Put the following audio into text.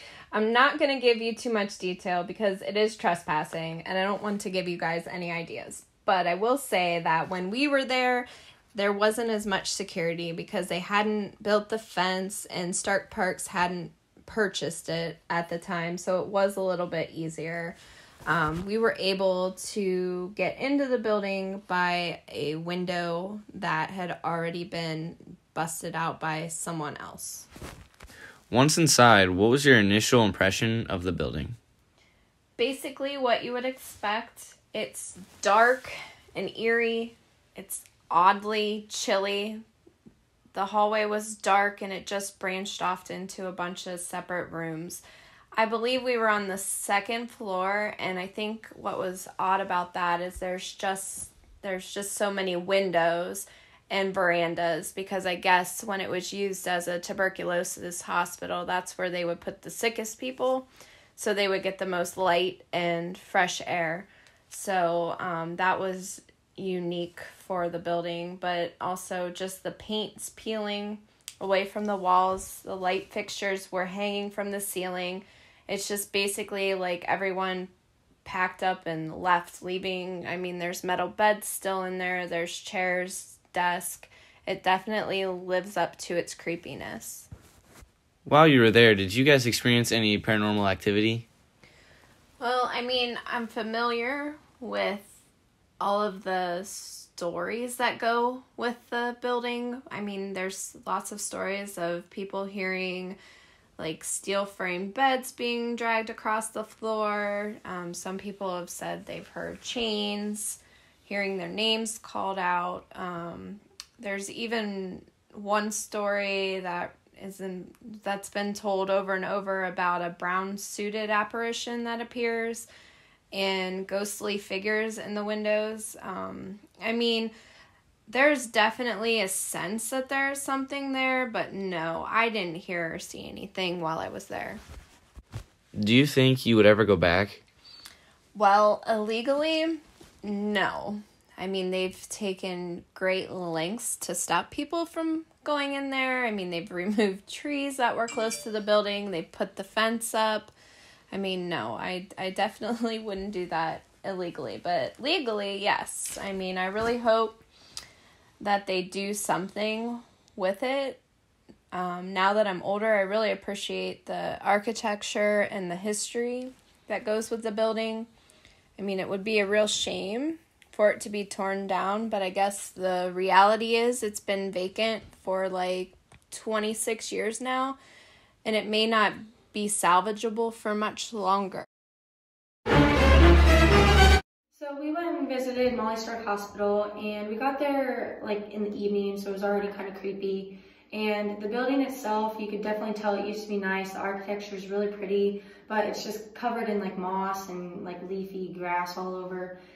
I'm not going to give you too much detail because it is trespassing and I don't want to give you guys any ideas. But I will say that when we were there, there wasn't as much security because they hadn't built the fence and Stark Parks hadn't purchased it at the time, so it was a little bit easier. Um, we were able to get into the building by a window that had already been busted out by someone else. Once inside, what was your initial impression of the building? Basically, what you would expect. It's dark and eerie. It's oddly chilly the hallway was dark and it just branched off into a bunch of separate rooms. I believe we were on the second floor and I think what was odd about that is there's just there's just so many windows and verandas because I guess when it was used as a tuberculosis hospital, that's where they would put the sickest people so they would get the most light and fresh air. So um, that was unique for the building, but also just the paints peeling away from the walls. The light fixtures were hanging from the ceiling. It's just basically like everyone packed up and left, leaving. I mean, there's metal beds still in there, there's chairs, desk, it definitely lives up to its creepiness. While you were there, did you guys experience any paranormal activity? Well, I mean, I'm familiar with all of the stories that go with the building. I mean, there's lots of stories of people hearing like steel frame beds being dragged across the floor. Um, some people have said they've heard chains, hearing their names called out. Um, there's even one story that is in, that's been told over and over about a brown suited apparition that appears and ghostly figures in the windows. Um, I mean, there's definitely a sense that there's something there, but no, I didn't hear or see anything while I was there. Do you think you would ever go back? Well, illegally, no. I mean, they've taken great lengths to stop people from going in there. I mean, they've removed trees that were close to the building, they put the fence up. I mean, no, I, I definitely wouldn't do that illegally, but legally, yes. I mean, I really hope that they do something with it. Um, now that I'm older, I really appreciate the architecture and the history that goes with the building. I mean, it would be a real shame for it to be torn down, but I guess the reality is it's been vacant for like 26 years now, and it may not be salvageable for much longer. So we went and visited Molly Stark Hospital and we got there like in the evening, so it was already kind of creepy. And the building itself, you could definitely tell it used to be nice. The architecture is really pretty, but it's just covered in like moss and like leafy grass all over.